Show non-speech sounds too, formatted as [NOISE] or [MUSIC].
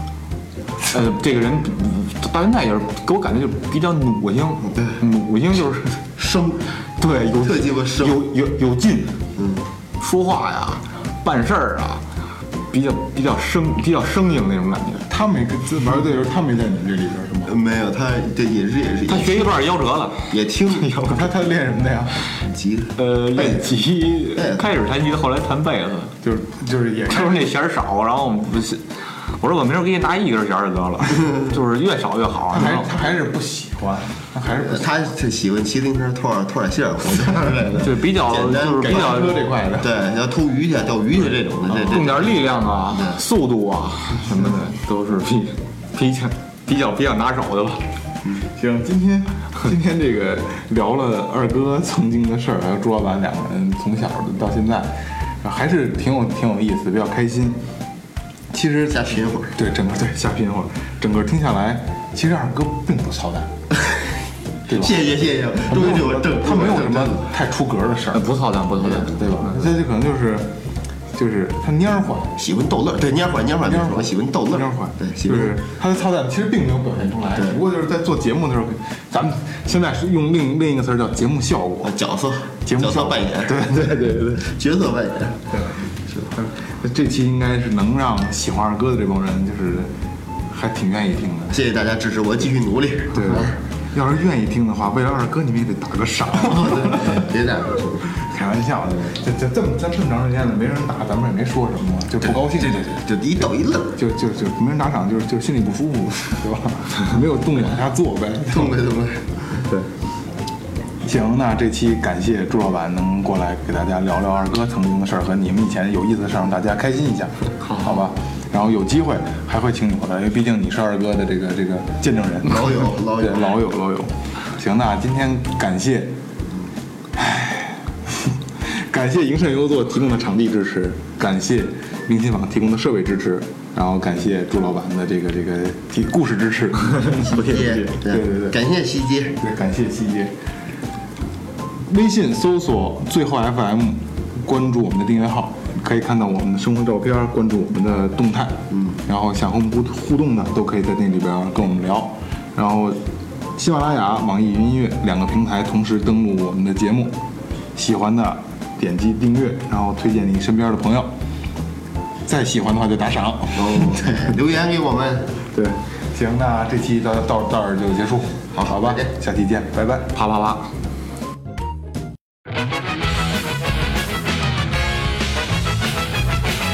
呃，这个人嗯到现在也是给我感觉就是比较努性，对努性就是生， [LAUGHS] 对，有特鸡巴生有有有劲，嗯，说话呀，办事儿啊，比较比较生比较生硬那种感觉。他没跟自玩队的时候，他没在你们这里边是吗？没有，他这也是也是他学一半儿夭折了，也听他他练什么的呀？吉他，呃，练吉贝斯开始弹吉他，后来弹贝斯，就是就是也他说那弦儿少，然后我们不信，我说我明儿给你拿一根弦儿就得了，就是越少越 [LAUGHS] 好。啊他还然后是他还是不喜欢，他还是不喜他他喜欢骑自行车拖点拖点线儿活动就是比较简单欢就是比自较行车这块的。嗯对，要偷鱼去、钓鱼去这种的，这用这点力量啊、速度啊什么的，都是比比较比较比较拿手的吧。行，今 [LAUGHS] 天今天这个聊了二哥曾经的事儿，还有朱老板两个人从小到现在，还是挺有挺有意思，比较开心。其实瞎贫会儿。对整个对瞎拼会儿，整个听下来，其实二哥并不操蛋， [LAUGHS] 对吧？谢谢谢谢，他终没于对有我正，嗯他没有什正么太出格的事儿呃，，不操蛋，不操蛋，对吧？他这可能就是就是他蔫儿坏。喜欢逗乐儿，对蔫儿坏蔫儿坏没蔫儿说，坏喜欢逗乐蔫儿儿坏，，对，喜就欢是他的操蛋其实并没有表现出来，只不过就是在做节目的时候，咱们现在是用另另一个词儿叫节目效果啊，角色节目角效色果扮演，对对对对对。角色扮演，嗯这期应该是能让喜欢二哥的这帮人，就是还挺愿意听的。谢谢大家支持，我继续努力。对，要是愿意听的话，为了二哥你们也得打个 [LAUGHS] 赏。别打，开玩笑的，这这这么咱这么长时间了，没人打，咱们也没说什么，就不高兴。对对对。就一逗一乐儿，就就就没人打赏，就是就是心里不舒服，对 [LAUGHS] 吧？没有动力往下做呗。痛快痛快。对。行，那这期感谢朱老板能过来给大家聊聊二哥曾经的事儿和你们以前有意思的事儿，让大家开心一下，好吧？然后有机会还会请你回来，因为毕竟你是二哥的这个这个见证人，老友老友对老友老友。行，那今天感谢，唉，感谢营盛优作提供的场地支持，感谢明琴坊提供的设备支持，然后感谢朱老板的这个这个提故事支持，不谢谢，对对对。感谢西街，对，感谢西街。微信搜索最后 FM，关注我们的订阅号，可以看到我们的生活照片，关注我们的动态。嗯，然后想和我们互互动的都可以在那里边跟我们聊。然后，喜马拉雅、网易云音乐两个平台同时登录我们的节目，喜欢的点击订阅，然后推荐你身边的朋友。再喜欢的话就打赏。哦， [LAUGHS] 留言给我们，对，行，那这期到到到这儿就结束，好好吧再见，下期见，拜拜。啪啪啪。